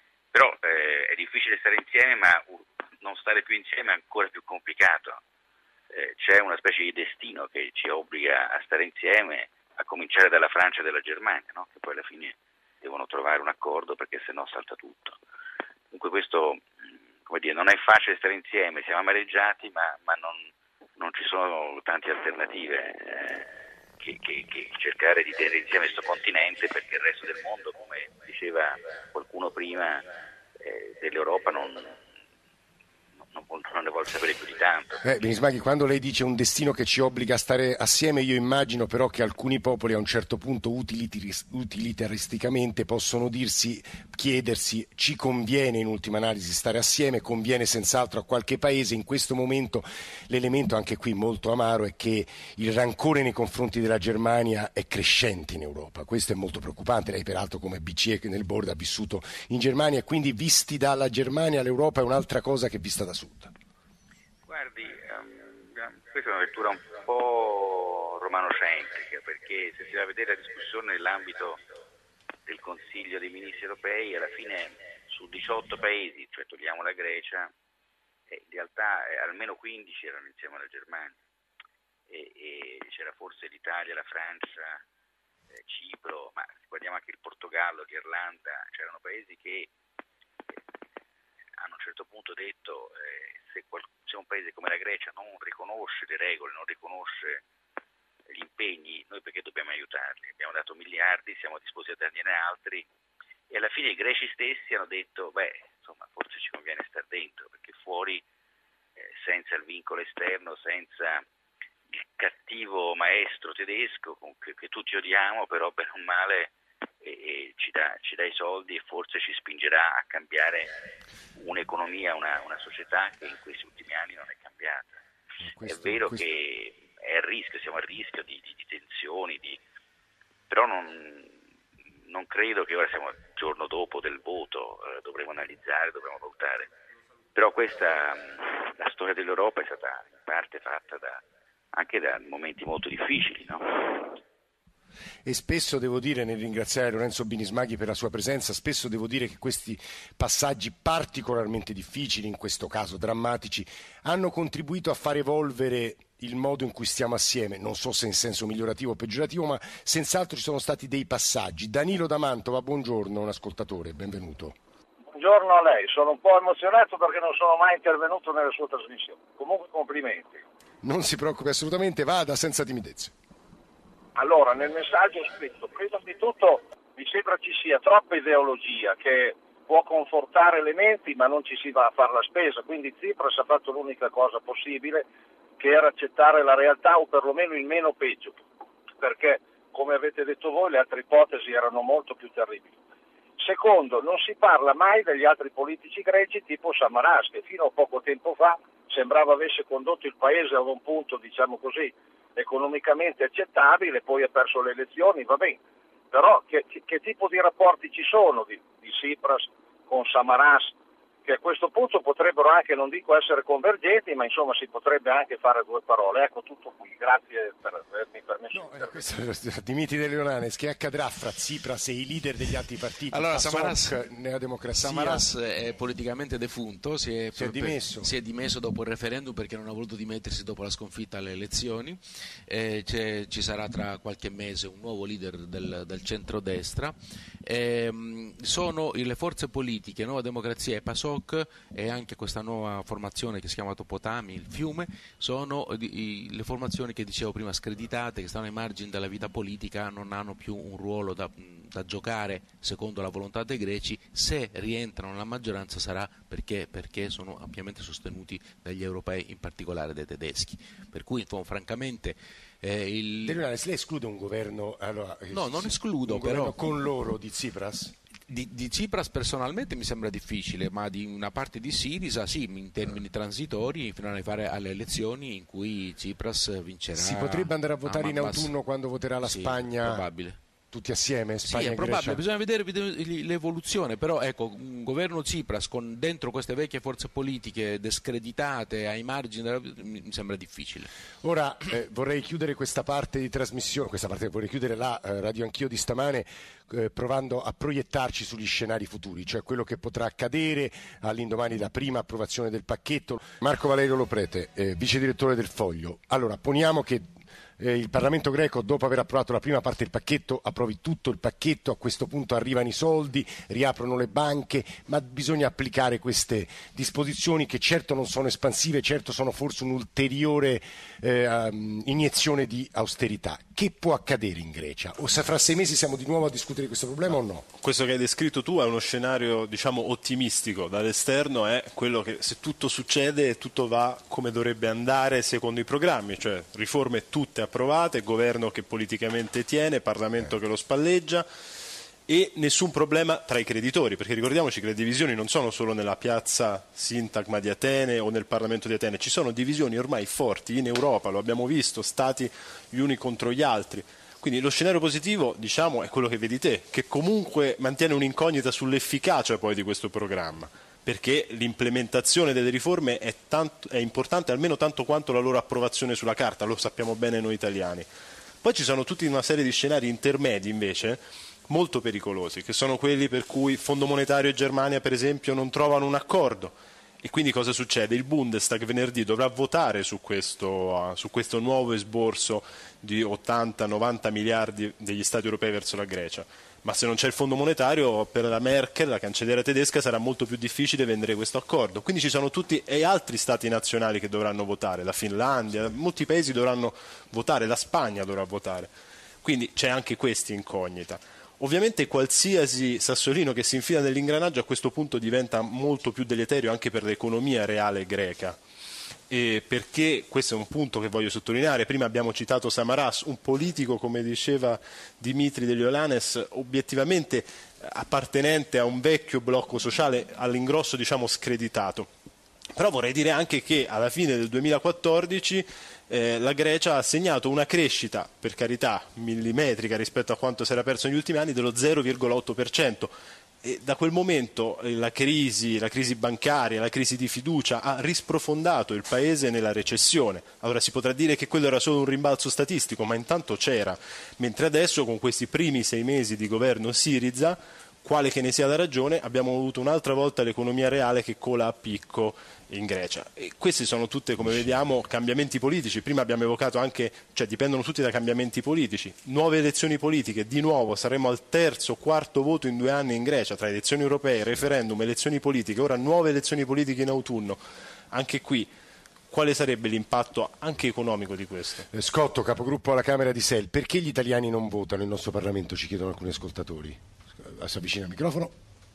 Però eh, è difficile stare insieme, ma non stare più insieme è ancora più complicato. Eh, c'è una specie di destino che ci obbliga a stare insieme, a cominciare dalla Francia e dalla Germania, no? che poi alla fine devono trovare un accordo perché sennò salta tutto. Dunque questo dire, non è facile stare insieme, siamo amareggiati, ma, ma non, non ci sono tante alternative eh, che, che, che, cercare di tenere insieme questo continente perché il resto del mondo, come diceva qualcuno prima, eh, dell'Europa non, non, ne vuole sapere più di tanto. Eh, Benismaghi, quando lei dice un destino che ci obbliga a stare assieme, io immagino però che alcuni popoli a un certo punto utilitaristicamente possono dirsi, chiedersi, ci conviene in ultima analisi stare assieme, conviene senz'altro a qualche paese. In questo momento l'elemento anche qui molto amaro è che il rancore nei confronti della Germania è crescente in Europa. Questo è molto preoccupante. Lei peraltro come BCE nel board ha vissuto in Germania quindi visti dalla Germania l'Europa è un'altra cosa che vista da sud. Guardi, um, questa è una lettura un po' romanocentrica perché se si va a vedere la discussione nell'ambito del Consiglio dei Ministri europei, alla fine su 18 paesi, cioè togliamo la Grecia, eh, in realtà eh, almeno 15 erano insieme alla Germania e, e c'era forse l'Italia, la Francia, eh, Cipro, ma guardiamo anche il Portogallo, l'Irlanda, c'erano paesi che hanno a un certo punto detto eh, se, qual- se, un paese come la Grecia non riconosce le regole, non riconosce gli impegni, noi perché dobbiamo aiutarli? Abbiamo dato miliardi, siamo disposti a dargliene altri e alla fine i greci stessi hanno detto beh, insomma, forse ci conviene stare dentro perché fuori eh, senza il vincolo esterno, senza il cattivo maestro tedesco che, che tutti odiamo, però bene o male e, e ci, dà, ci, dà, i soldi e forse ci spingerà a cambiare un'economia, una, una società che in questi ultimi anni non è cambiata. Questo, è vero questo... che è a rischio, siamo a rischio di, di, di tensioni, di... però non, non, credo che ora siamo il giorno dopo del voto, eh, dovremo analizzare, dovremo valutare. Però questa, la storia dell'Europa è stata in parte fatta da, anche da momenti molto difficili, no? E spesso devo dire, nel ringraziare Lorenzo Binismaghi per la sua presenza, spesso devo dire che questi passaggi particolarmente difficili, in questo caso drammatici, hanno contribuito a far evolvere il modo in cui stiamo assieme, non so se in senso migliorativo o peggiorativo, ma senz'altro ci sono stati dei passaggi. Danilo da Mantova, buongiorno, un ascoltatore, benvenuto. Buongiorno a lei, sono un po' emozionato perché non sono mai intervenuto nelle sue trasmissioni. Comunque complimenti. Non si preoccupi assolutamente, vada senza timidezza. Allora, nel messaggio scritto, prima di tutto mi sembra ci sia troppa ideologia che può confortare le menti ma non ci si va a fare la spesa, quindi Tsipras ha fatto l'unica cosa possibile che era accettare la realtà o perlomeno il meno peggio, perché come avete detto voi le altre ipotesi erano molto più terribili. Secondo, non si parla mai degli altri politici greci tipo Samaras che fino a poco tempo fa sembrava avesse condotto il paese a un punto, diciamo così, economicamente accettabile, poi ha perso le elezioni, va bene, però che, che, tipo di rapporti ci sono di, di Tsipras con Samaras che a questo punto potrebbero anche, non dico essere convergenti, ma insomma si potrebbe anche fare due parole. Ecco tutto qui, grazie per avermi permesso. No, eh, questo è Dimitri Leonanes, che accadrà fra Tsipras e i leader degli altri partiti? Allora, Samaras, nella democrazia. Samaras è politicamente defunto, si è, si è, dimesso. si è dimesso dopo il referendum perché non ha voluto dimettersi dopo la sconfitta alle elezioni. Eh, ci sarà tra qualche mese un nuovo leader del, del centrodestra. Eh, sono le forze politiche, Nuova Democrazia e PASO Rock e anche questa nuova formazione che si chiama Topotami, il fiume, sono le formazioni che dicevo prima screditate, che stanno ai margini della vita politica, non hanno più un ruolo da, da giocare secondo la volontà dei greci, se rientrano nella maggioranza sarà perché, perché sono ampiamente sostenuti dagli europei, in particolare dai tedeschi. Per cui, insomma, francamente... Eh, il... Lei esclude un governo, allora, no, non escludo, un però... con loro di Tsipras? Di, di, Tsipras personalmente mi sembra difficile, ma di una parte di Sirisa sì, in termini transitori, fino a fare alle elezioni in cui Tsipras vincerà. Si potrebbe andare a votare in autunno quando voterà la sì, Spagna? Probabile tutti assieme? Spagna sì, è probabile, bisogna vedere l'evoluzione, però ecco, un governo Tsipras con dentro queste vecchie forze politiche descreditate ai margini della... mi sembra difficile. Ora eh, vorrei chiudere questa parte di trasmissione, questa parte vorrei chiudere la eh, radio anch'io di stamane eh, provando a proiettarci sugli scenari futuri, cioè quello che potrà accadere all'indomani della prima approvazione del pacchetto. Marco Valerio Loprete, eh, vice direttore del Foglio. Allora, poniamo che eh, il Parlamento greco, dopo aver approvato la prima parte del pacchetto, approvi tutto il pacchetto, a questo punto arrivano i soldi, riaprono le banche, ma bisogna applicare queste disposizioni che certo non sono espansive, certo sono forse un'ulteriore eh, um, iniezione di austerità. Che può accadere in Grecia? O se fra sei mesi siamo di nuovo a discutere di questo problema o no? Questo che hai descritto tu è uno scenario diciamo ottimistico, dall'esterno è quello che se tutto succede tutto va come dovrebbe andare secondo i programmi, cioè riforme tutte approvate, governo che politicamente tiene, Parlamento che lo spalleggia e nessun problema tra i creditori, perché ricordiamoci che le divisioni non sono solo nella piazza Sintagma di Atene o nel Parlamento di Atene, ci sono divisioni ormai forti in Europa, lo abbiamo visto, stati gli uni contro gli altri. Quindi lo scenario positivo, diciamo, è quello che vedi te, che comunque mantiene un'incognita sull'efficacia poi di questo programma, perché l'implementazione delle riforme è, tanto, è importante almeno tanto quanto la loro approvazione sulla carta, lo sappiamo bene noi italiani. Poi ci sono tutta una serie di scenari intermedi invece molto pericolosi, che sono quelli per cui Fondo Monetario e Germania, per esempio, non trovano un accordo. E quindi cosa succede? Il Bundestag venerdì dovrà votare su questo, su questo nuovo esborso di 80-90 miliardi degli Stati europei verso la Grecia. Ma se non c'è il Fondo Monetario, per la Merkel, la cancelliera tedesca, sarà molto più difficile vendere questo accordo. Quindi ci sono tutti e altri Stati nazionali che dovranno votare, la Finlandia, molti paesi dovranno votare, la Spagna dovrà votare. Quindi c'è anche questa incognita. Ovviamente qualsiasi sassolino che si infila nell'ingranaggio a questo punto diventa molto più deleterio anche per l'economia reale greca. E perché questo è un punto che voglio sottolineare. Prima abbiamo citato Samaras, un politico, come diceva Dimitri Deliolanes, obiettivamente appartenente a un vecchio blocco sociale all'ingrosso diciamo screditato Però vorrei dire anche che alla fine del 2014 eh, la Grecia ha segnato una crescita, per carità, millimetrica rispetto a quanto si era perso negli ultimi anni, dello 0,8%. E da quel momento eh, la crisi, la crisi bancaria, la crisi di fiducia ha risprofondato il Paese nella recessione. Allora si potrà dire che quello era solo un rimbalzo statistico, ma intanto c'era. Mentre adesso, con questi primi sei mesi di governo Siriza, quale che ne sia la ragione, abbiamo avuto un'altra volta l'economia reale che cola a picco in Grecia. E questi sono tutti, come vediamo, cambiamenti politici. Prima abbiamo evocato anche, cioè dipendono tutti da cambiamenti politici. Nuove elezioni politiche, di nuovo saremo al terzo, quarto voto in due anni in Grecia, tra elezioni europee, referendum, elezioni politiche, ora nuove elezioni politiche in autunno. Anche qui quale sarebbe l'impatto anche economico di questo? Eh, Scotto, capogruppo alla Camera di Sel, perché gli italiani non votano il nostro Parlamento? Ci chiedono alcuni ascoltatori. Si avvicina al microfono.